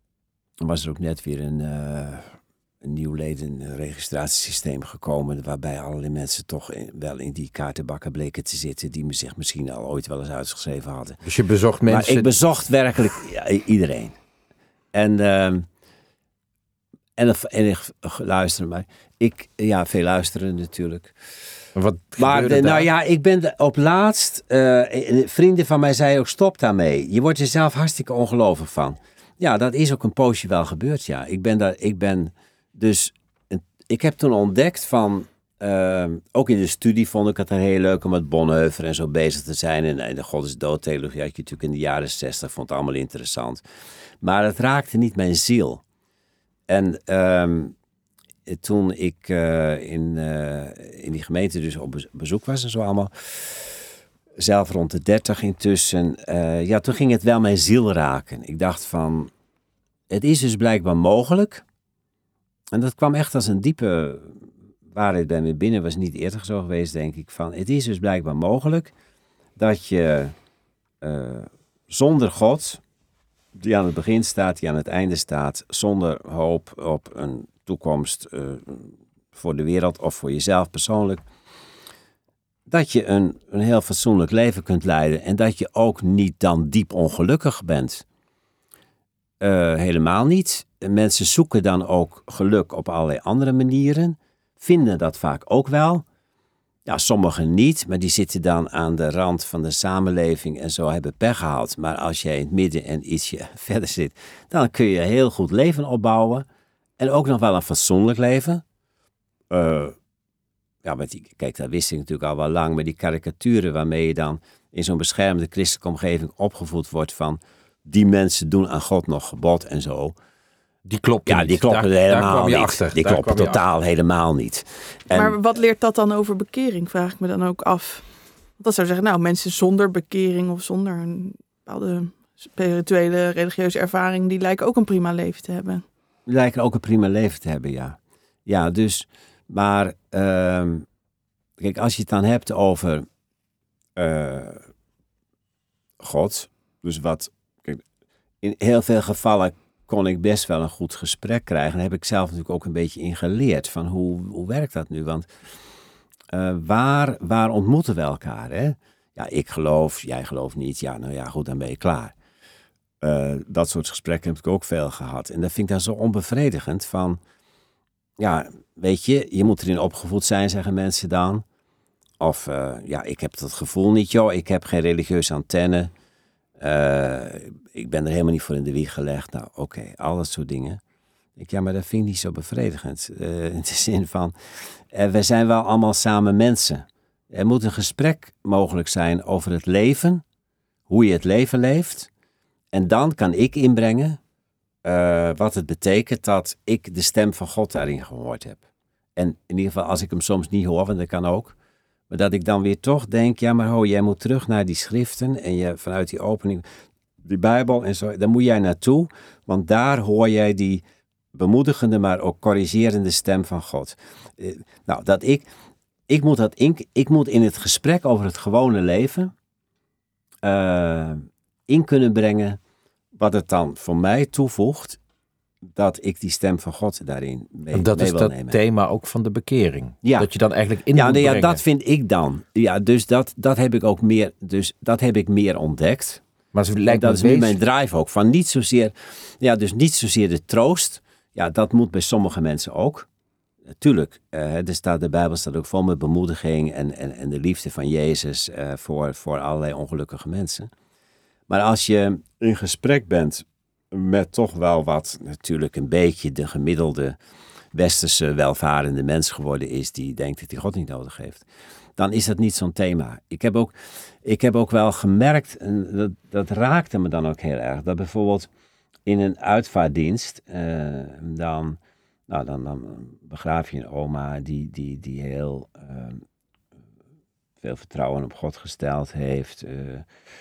was er ook net weer een een nieuw ledenregistratiesysteem gekomen. Waarbij allerlei mensen toch wel in die kaartenbakken bleken te zitten. Die me zich misschien al ooit wel eens uitgeschreven hadden. Dus je bezocht mensen? Maar ik bezocht werkelijk iedereen. En, uh, en, en ik luisteren. Maar ik, ja, veel luisteren natuurlijk. Wat maar de, nou ja, ik ben op laatst. Uh, vrienden van mij zeiden ook: stop daarmee. Je wordt er zelf hartstikke ongelovig van. Ja, dat is ook een poosje wel gebeurd. Ja, ik ben daar. Ik ben dus. Ik heb toen ontdekt van. Uh, ook in de studie vond ik het heel leuk om met Bonhoeffer en zo bezig te zijn. En, en de God is dood-theologie had je natuurlijk in de jaren zestig. Vond het allemaal interessant. Maar het raakte niet mijn ziel. En uh, toen ik uh, in, uh, in die gemeente dus op bezoek was en zo allemaal. Zelf rond de dertig intussen. Uh, ja, toen ging het wel mijn ziel raken. Ik dacht van, het is dus blijkbaar mogelijk. En dat kwam echt als een diepe waarheid bij me binnen. Was niet eerder zo geweest, denk ik. Van, het is dus blijkbaar mogelijk dat je zonder God, die aan het begin staat, die aan het einde staat, zonder hoop op een toekomst uh, voor de wereld of voor jezelf persoonlijk. Dat je een, een heel fatsoenlijk leven kunt leiden en dat je ook niet dan diep ongelukkig bent. Uh, helemaal niet. Mensen zoeken dan ook geluk op allerlei andere manieren, vinden dat vaak ook wel. Ja, sommigen niet, maar die zitten dan aan de rand van de samenleving en zo hebben pech gehad. Maar als jij in het midden en ietsje verder zit, dan kun je heel goed leven opbouwen. En ook nog wel een fatsoenlijk leven. Uh, ja, met die, kijk, dat wist ik natuurlijk al wel lang. Maar die karikaturen waarmee je dan in zo'n beschermde christelijke omgeving opgevoed wordt van... die mensen doen aan God nog gebod en zo. Die kloppen Ja, die kloppen daar, helemaal daar niet. Achter. Die daar kloppen totaal helemaal niet. En, maar wat leert dat dan over bekering, vraag ik me dan ook af. Dat zou zeggen, nou, mensen zonder bekering of zonder een bepaalde spirituele, religieuze ervaring... die lijken ook een prima leven te hebben lijken ook een prima leven te hebben, ja. Ja, dus, maar, uh, kijk, als je het dan hebt over uh, God, dus wat, kijk, in heel veel gevallen kon ik best wel een goed gesprek krijgen. Daar heb ik zelf natuurlijk ook een beetje in geleerd, van hoe, hoe werkt dat nu? Want uh, waar, waar ontmoeten we elkaar, hè? Ja, ik geloof, jij gelooft niet. Ja, nou ja, goed, dan ben je klaar. Uh, dat soort gesprekken heb ik ook veel gehad. En dat vind ik dan zo onbevredigend van, ja, weet je, je moet erin opgevoed zijn, zeggen mensen dan. Of, uh, ja, ik heb dat gevoel niet, joh, ik heb geen religieuze antenne. Uh, ik ben er helemaal niet voor in de wieg gelegd. Nou, oké, al dat soort dingen. Ik, ja, maar dat vind ik niet zo bevredigend. in de zin van, we zijn wel allemaal samen mensen. Er moet een gesprek mogelijk zijn over het leven, hoe je het leven leeft en dan kan ik inbrengen uh, wat het betekent dat ik de stem van God daarin gehoord heb. En in ieder geval, als ik hem soms niet hoor, want dat kan ook. Maar dat ik dan weer toch denk, ja maar ho, jij moet terug naar die schriften. En je vanuit die opening, die Bijbel en zo, daar moet jij naartoe. Want daar hoor jij die bemoedigende, maar ook corrigerende stem van God. Uh, nou, dat ik, ik moet, dat in, ik moet in het gesprek over het gewone leven... Uh, in kunnen brengen wat het dan voor mij toevoegt dat ik die stem van God daarin mee, en dat is dat thema ook van de bekering. Ja. Dat je dan eigenlijk in ja, nee, ja, dat vind ik dan. Ja, dus dat, dat heb ik ook meer, dus dat heb ik meer ontdekt. Maar ze lijkt dat is nu mijn drive ook. Van niet zozeer, ja, dus niet zozeer de troost. Ja, dat moet bij sommige mensen ook. Tuurlijk, uh, er staat, de Bijbel staat ook vol met bemoediging en, en, en de liefde van Jezus uh, voor, voor allerlei ongelukkige mensen. Maar als je in gesprek bent met toch wel wat natuurlijk een beetje de gemiddelde westerse welvarende mens geworden is die denkt dat hij God niet nodig heeft, dan is dat niet zo'n thema. Ik heb ook, ik heb ook wel gemerkt, en dat, dat raakte me dan ook heel erg, dat bijvoorbeeld in een uitvaartdienst, uh, dan, nou, dan, dan begraaf je een oma die, die, die heel uh, veel vertrouwen op God gesteld heeft. Uh,